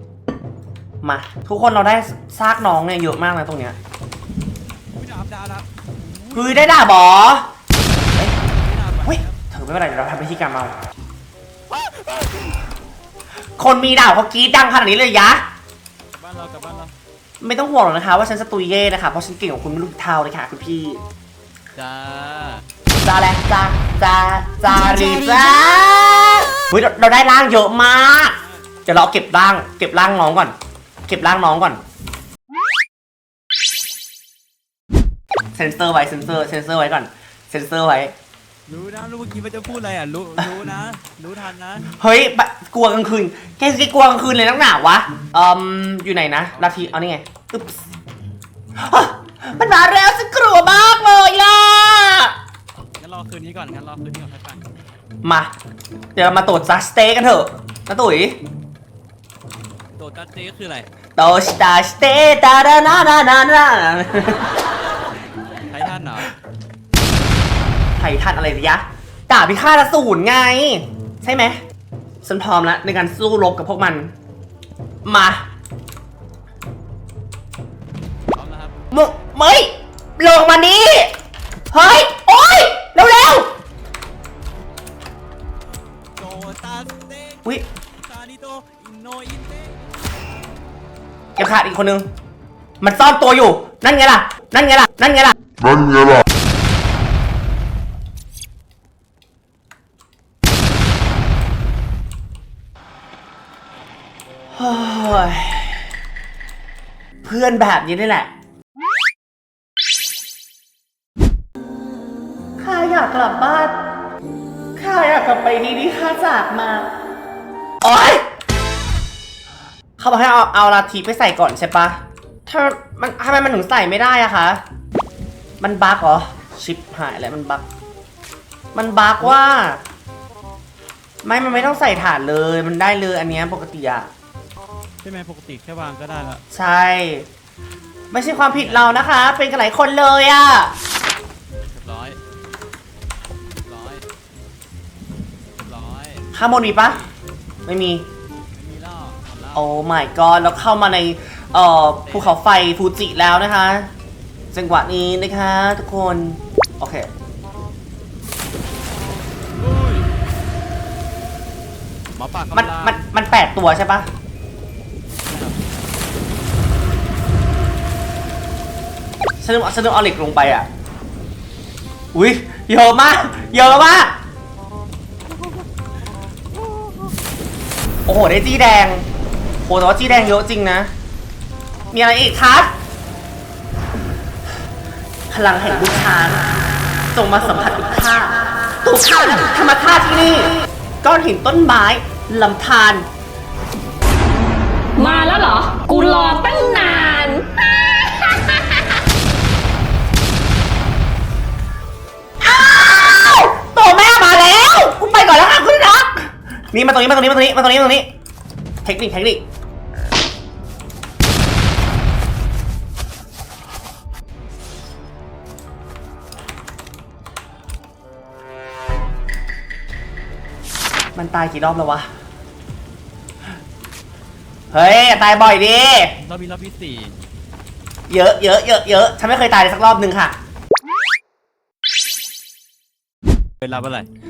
มา ทุกคนเราได้ซากน้องเนี่ยเยอะมากนะตรงเนี้ยไม่ดาบดาบดาบเฮ้ยได้ด่าบอไม่ดาบเฮ้ยเธอไม่เป็นไรเดี๋ยวเราทำพิธีกรรมเอา คนมีด่าเขากรีดดังขนาดนี้เลยยะ บ้านเรากลับบ้านเราไม่ต้องห่วงหรอกนะคะ ว่าฉันจะตุยเย่นะคะ เพราะฉันเก่งกว่าคุณไม่รู้เท่าเลยค่ะคุณพี่จ้าจ้าแหละจ้าจ้าจ้ารีจ้าเฮ้ยเราเราได้ร่างเยอะมาก เดี๋ยวเราเก็บร่าง เก็บร่างน้องก่อน เก็บร่างน้องก่อน เซนเซอร์ไว้ เซนเซอร์ เซนเซอร์ไว้ก่อน เซนเซอร์ไว้ รู้นะรู้เมื่อกี้มันจะพูดอะไรอะรู้รู้นะ รู้ทันนะเฮ้ยบะกลัวกลางคืน แกแกกลัวกลางคืนเลยนักหนาวะอืมอยู่ไหนนะนาทีเอานี่ไงอึ๊บอะมันมาแล้วฉันกลัวมากเลยล่ะ งั้นรอคืนนี้ก่อนงั้นรอคืนนี้ก่อนค่อยไปมา เดี๋ยวเรามาตรวจจัสเตกันเถอะนะตุ๋ย โดดจัดเจก็คืออะไรโตชตาสเตตาดานานานานาไททันเหรอไททันอะไรดิยะดาบพิฆาตอสูรไง ใช่ไหมฉันพร้อมแล้วในการสู้รบกับพวกมัน มาพร้อมแล้วครับมึงเมยลงมานี่เฮ้ย โอ๊ยเร็วเร็วโดตัสเตๆอุ้ยคานิโตอินโนอิน เตเก็บขาดอีกคนนึง มันซ่อนตัวอยู่ นั่นไงล่ะ นั่นไงล่ะ นั่นไงล่ะ Daniela. เฮ้ยเพื่อนแบบนี้นี่แหละ ข้าอยากกลับบ้าน ข้าอยากกลับไปดีที่ข้าจากมา โอ๊ย เขาบอกให้เอาเอาลาทีไปใส่ก่อนใช่ปะถ้ามันทำไมมันถึงใส่ไม่ได้อะคะ มันบั๊กเหรอ ชิปหายแล้วมันบั๊กมันบั๊กว่า ไม่ มันไม่ต้องใส่ฐานเลย มันได้เลยอันเนี้ยปกติอะใช่ไหมปกติแค่วางก็ได้ละใช่ ไม่ใช่ความผิดเรานะคะ เป็นกันหลายคนเลยอะเรียบร้อยเรียบร้อยเรียบร้อย ข้างบนมีปะไม่มีไม่มี โอ้ my god แล้วเข้ามาในเอ่อภูเขาไฟฟูจิแล้วนะคะ จังหวะนี้นะคะทุกคน โอเค หมอปากมัน มัน มันแปดตัวใช่ปะฉันนึกฉันนึกเอาเหล็กลงไปอะ อุ้ยเยอะมาก เยอะมาก โอ้โห ได้จี้แดง โหแต่ว่าจี้แดงเยอะจริงนะ มีอะไรอีกครับ พลังแห่งลูกช้างจงมาสัมผัสกับข้าตัวข้าและธรรมชาติที่นี่ ก้อนหินต้นไม้ลำธารมาแล้วเหรอ กูรอตั้งนาน อ้าวตัวแม่มาแล้ว กูไปก่อนแล้วค่ะคุณรัก นี่มาตรงนี้มาตรงนี้มาตรงนี้มาตรงนี้มาตรงนี้ เทคนิคเทคนิค ตายกี่รอบแล้ววะ เฮ้ยอย่าตายบ่อยดิ รอบนี้รอบที่สี่เยอะเยอะเยอะเยอะฉันไม่เคยตายเลยสักรอบหนึ่งค่ะเป็นรับอะไร